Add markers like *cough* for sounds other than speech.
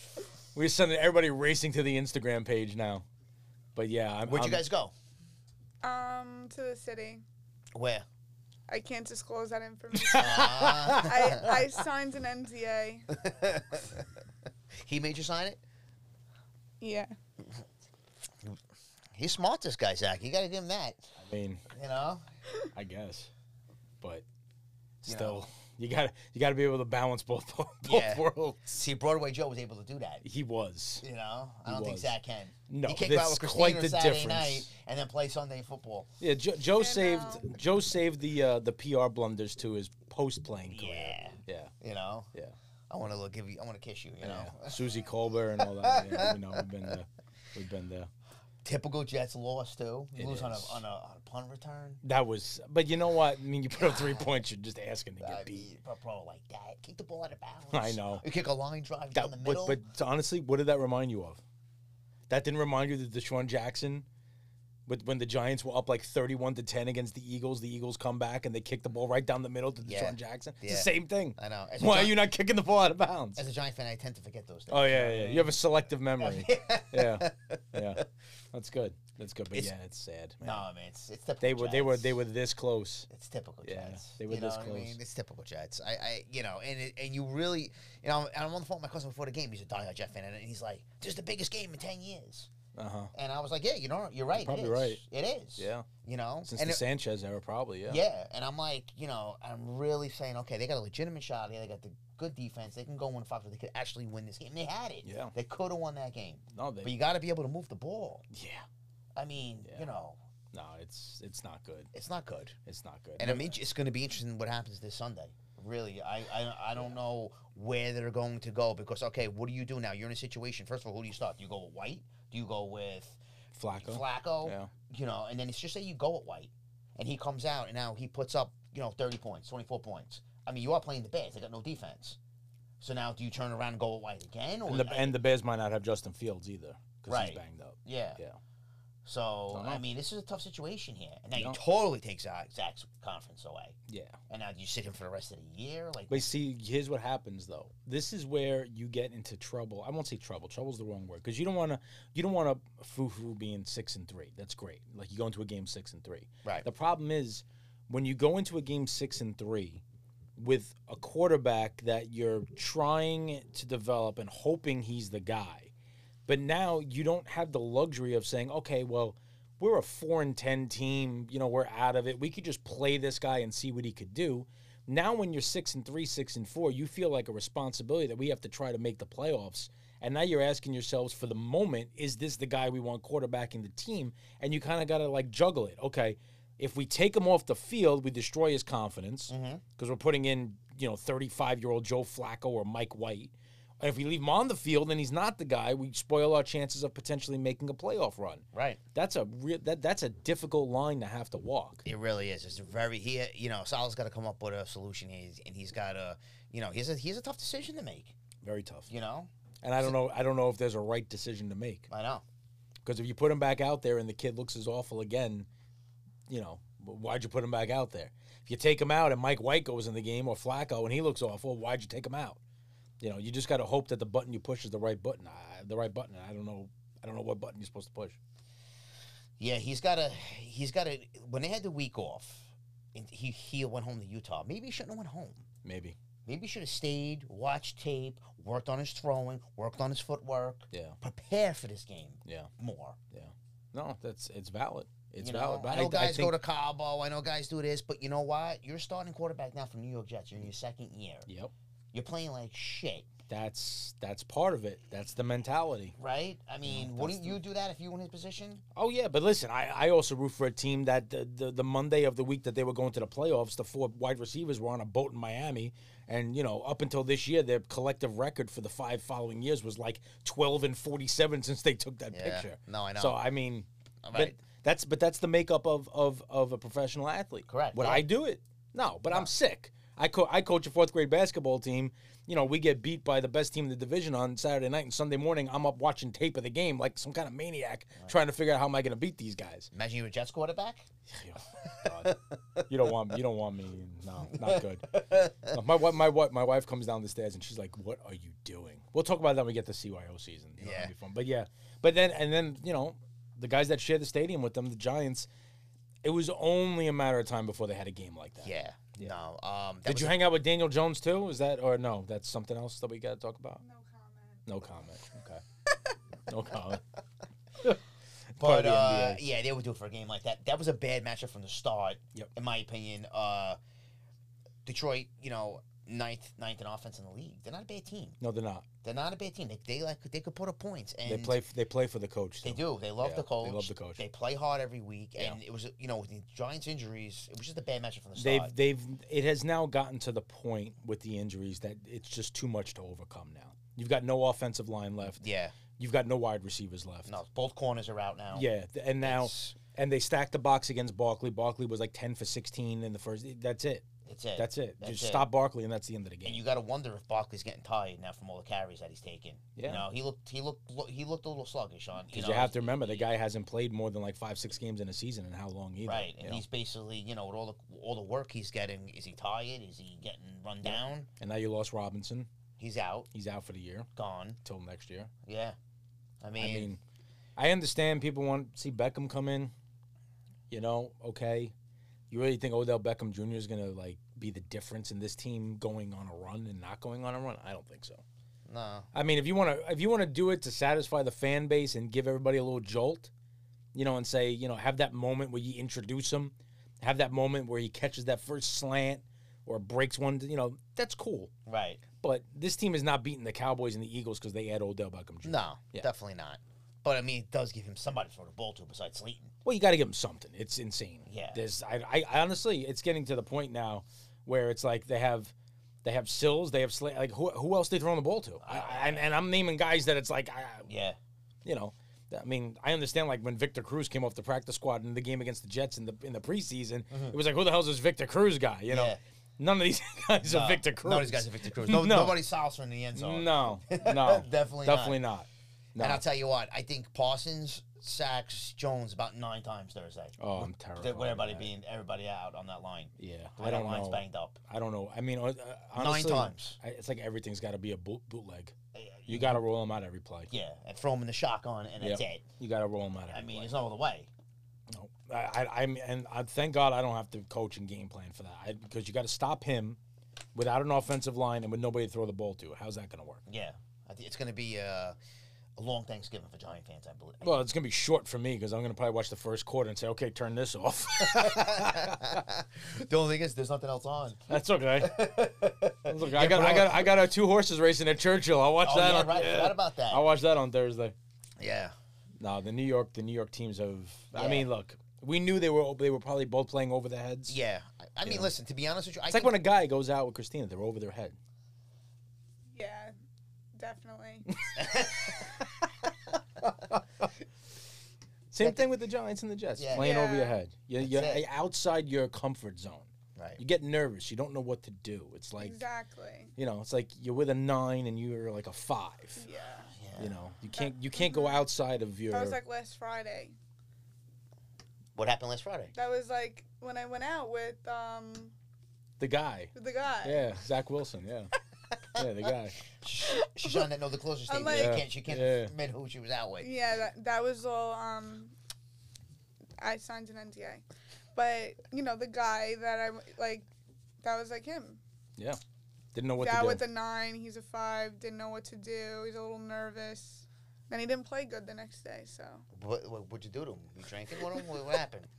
we are sending everybody racing to the Instagram page now. But yeah, I'm, Where'd I'm- you guys go? um, to the city. Where? I can't disclose that information. I, I signed an NDA. He made you sign it. Yeah. He's smart, this guy Zach. You got to give him that. I mean, You know. I guess, but You know. still, you got to you got to be able to balance both *laughs* both Yeah. worlds. See, Broadway Joe was able to do that. He was. You know, I He don't think was. Zach can. No, he can't this go out is with quite Christina the Saturday difference. night and then play Sunday football. Yeah, Joe, Joe saved um, know. Joe saved the uh, the PR blunders to his post playing career. Yeah, Yeah, you know. yeah, I want to give you. I want to kiss you. You yeah. know. Susie Colbert and all that. Yeah, you know, we've been there. We've been there. typical Jets loss too. You It lose on a, is. on a on a punt return. That was, but you know what? I mean, you put up three points, you're just asking to I get beat. mean, but bro, like that, kick the ball out of bounds. I know. You kick a line drive down That, the but, middle. but honestly, what did that remind you of? That didn't remind you of the Deshaun Jackson, with when the Giants were up like thirty-one to ten against the Eagles. The Eagles come back and they kick the ball right down the middle to Deshaun Yeah. Jackson. It's Yeah. Uh, the same thing. I know. As a Why are Gi- you not kicking the ball out of bounds? As a Giant fan, I tend to forget those things. Oh yeah, yeah. You have a selective *laughs* memory. yeah, yeah. That's good. That's good. But It's- yeah, it's sad, man. No, man, it's it's typical. They were they were Jets. they were this close. It's typical Yeah, Jets. they were you know this what I mean? close. It's typical Jets. I, I you know, and it, and you really, you know, and I'm on the phone with my cousin before the game. He's a diehard Jet fan, and he's like, "This is the biggest game in ten years." Uh huh. And I was like, "Yeah, you know, you're right. probably it is. right. It is. Yeah. you know, Since and the it- Sanchez era, probably. Yeah. yeah. and I'm like, you know, I'm really saying, okay, they got a legitimate shot here. They got the good defense. They can go one five. They could actually win this game. They had it. Yeah. they could have won that game. No, they. But you got to be able to move the ball. yeah. I mean, Yeah. you know, No, it's it's not good. it's not good. It's not good. And But- I'm int- it's going to be interesting what happens this Sunday. Really, I, I I don't know where they're going to go because okay, what do you do now? You're in a situation. First of all, who do you start? Do you go with White? Do you go with Flacco. Flacco? Yeah. You know, and then it's just say you go with White, and he comes out and now he puts up you know 30 points, 24 points. I mean, you are playing the Bears. They got no defense. So now do you turn around and go with White again? Or And the, and the Bears might not have Justin Fields either because Right. he's banged up. yeah. Yeah. So Don't know. I mean, this is a tough situation here, and now No. you totally take Zach, Zach's conference away, Yeah. and now do you sit him for the rest of the year? Like, But see, here's what happens though. This is where you get into trouble. I won't say trouble. Trouble's the wrong word because you don't want to. You don't want to foo-foo being six and three. That's great. Like you go into a game six and three. right? The problem is when you go into a game six and three with a quarterback that you're trying to develop and hoping he's the guy, but now you don't have the luxury of saying, okay, well, we're a four and ten team, you know, we're out of it. We could just play this guy and see what he could do. Now, when you're six and three, six and four, you feel like a responsibility that we have to try to make the playoffs. And now you're asking yourselves for the moment, is this the guy we want quarterbacking the team? And you kind of got to like juggle it. Okay, if we take him off the field, we destroy his confidence because we're putting in, you know, 35 year old Joe Flacco or Mike White. And if we leave him on the field and he's not the guy, we spoil our chances of potentially making a playoff run. Right. That's a real that that's a difficult line to have to walk. It really is. It's a very he. You know, Sal's got to come up with a solution. He's and he's got a. You know, he's a he's a tough decision to make. Very tough. You know, And I don't know I don't know if there's a right decision to make I know. because if you put him back out there and the kid looks as awful again, you know, wh- why'd you put him back out there? If you take him out and Mike White goes in the game or Flacco and he looks awful, why'd you take him out? You know, you just got to hope that the button you push is the right button. I, the right button. I don't know. I don't know what button you're supposed to push. Yeah, he's got a he's got a. When they had the week off, and he he went home to Utah. Maybe he shouldn't have went home. Maybe. Maybe he should have stayed, watched tape, worked on his throwing, worked on his footwork, Yeah. prepare for this game Yeah. more. No, that's it's valid. It's you valid. know? But I know I guys think- go to Cabo. I know guys do this, but you know what? You're a starting quarterback now for New York Jets. You're in your second year. Yep. You're playing like shit. That's that's part of it. That's the mentality. Right? I mean, that's wouldn't the- you do that if you were in his position? Oh yeah, but listen, I, I also root for a team that the, the the Monday of the week that they were going to the playoffs, the four wide receivers were on a boat in Miami, and you know up until this year, their collective record for the five following years was like twelve and forty seven since they took that Yeah. picture. No, I know. So I mean, All but right. that's but that's the makeup of of of a professional athlete. Correct, Would yeah. I do it? No, but I'm sick. I co- I coach a fourth grade basketball team. You know, we get beat by the best team in the division on Saturday night and Sunday morning. I'm up watching tape of the game like some kind of maniac, trying to figure out how am I going to beat these *laughs* guys. Imagine you were a Jets quarterback. God. you don't want you don't want me. No, not *laughs* good. No, my wife, my wife, my wife comes down the stairs and she's like, "What are you doing?" We'll talk about that when we get to CYO season. You know, that'd Yeah. be fun. But yeah, but then and then you know, the guys that share the stadium with them, the Giants. It was only a matter of time before they had a game like that. Yeah. No. Um, that Did was you a- hang out with Daniel Jones too? Is that or no? That's something else that we got to talk about. No No comment. comment. *laughs* Okay. no comment. Part of But the uh, NBA. yeah, they would do it for a game like that. That was a bad matchup from the start, Yep. in my opinion. Uh, Detroit, you know, ninth, ninth in offense in the league. They're not a bad team. No, they're not. They're not a bad team. They, they like they could put up points. And They play. They play for the coach. They too. do. They love Yeah, the they coach. love the coach. They play hard every week, Yeah. and it was you know with the Giants injuries, it was just a bad matchup from the they've start. they've it has now gotten to the point with the injuries that it's just too much to overcome now. You've got no offensive line left. Yeah. You've got no wide receivers left. No, both corners are out now. Yeah, th- and now It's- and they stacked the box against Barkley. Barkley was like ten for sixteen in the first. That's it. That's it. That's it. That's Just stop Barkley, and that's the end of the game. And you got to wonder if Barkley's getting tired now from all the carries that he's taken. Yeah. You know, he looked he looked lo- he looked a little sluggish on. Because know, you have to he- remember the he- guy hasn't played more than like five, six games in a season, and how long either. Right, you and know? he's basically you know with all the all the work he's getting, is he tired? Is he getting run down? And now you lost Robinson. He's out, He's out for the year gone. till next year. Yeah, I mean, I mean, I understand people want to see Beckham come in. You know, okay. You really think Odell Beckham Jr. is gonna like be the difference in this team going on a run and not going on a run? I don't think so. no, I mean, if you want to, if you want to do it to satisfy the fan base and give everybody a little jolt, you know, and say, you know, have that moment where you introduce him, have that moment where he catches that first slant or breaks one, you know, that's cool. right? But this team is not beating the Cowboys and the Eagles because they add Odell Beckham Jr. No, Yeah. definitely not. But I mean, it does give him somebody to throw the ball to besides Slayton. Well, you got to give him something. It's insane. Yeah. There's, I, I honestly, it's getting to the point now where it's like they have, they have Sills, they have Slay, like who, who else they throwing the ball to? I, I- and, and I'm naming guys that it's like, I, Yeah, you know, I mean, I understand like when Victor Cruz came off the practice squad in the game against the Jets in the in the preseason, it was like, who the hell's this Victor Cruz guy? You know, Mm-hmm. Yeah. none of these *laughs* guys No, are Victor Cruz. Nobody's got a *laughs* Victor Cruz. No, No. nobody saw us in the end zone. *laughs* No, no, Definitely not. definitely not. And No. I'll tell you what, I think Parsons sacks Jones about nine times Thursday. Oh, I'm With- terrified. with everybody man. being everybody out on that line. Yeah, The way I that don't line's know. banged up. I don't know. I mean, uh, honestly, times. I, it's like everything's got to be a boot, bootleg. Uh, You got to roll them out every play. Yeah, and throw him in the shotgun, and that's Yep. it. You got to roll them out. Every I mean, play. there's no other way. No, I, I, I'm, and I, thank God I don't have to coach and game plan for that I, because you got to stop him without an offensive line and with nobody to throw the ball to. How's that going to work? Yeah, I think it's going to be uh, a long Thanksgiving for Giant fans, I believe. Well, it's going to be short for me because I'm going to probably watch the first quarter and say, okay, turn this off. *laughs* the only thing is, there's nothing else on. That's okay. Look, I Yeah, got, I bro. got, I got uh, two horses racing at Churchill. I'll watch Oh, that. yeah, on, right. I forgot about that. I'll watch that on Thursday. Yeah, No, the New York, the New York teams have. I Yeah. mean, look, we knew they were, they were probably both playing over their heads. yeah. I, I mean, listen. To be honest with you, I It's like think- when a guy goes out with Christina, they're over their head. Yeah, definitely. Same thing with the Giants and the Jets. Yeah. Playing over Yeah. your head. You're, you're That's it. outside your comfort zone. You right. get nervous. You don't know what to do. It's like exactly. you know, it's like you're with a nine and you're like a five. Yeah. Yeah. Mm-hmm. You know, you can't you can't go outside of your. That was like last Friday. What happened last *laughs* Friday? That was like when I went out with um the guy. with the guy. Yeah, Zach Wilson. Yeah, *laughs* yeah, the guy. She's on that no the closer statement. like- she can't. She can't Yeah. admit who she was out with. Yeah, that, that was all. Um, I signed an NDA, but you know the guy that I like, that was like him. Didn't know what Dad to do. with a nine, he's a five. Didn't know what to do. He's a little nervous. Then he didn't play good the next day. So What, what, what'd you do to him? You drank it? What, what, what happened?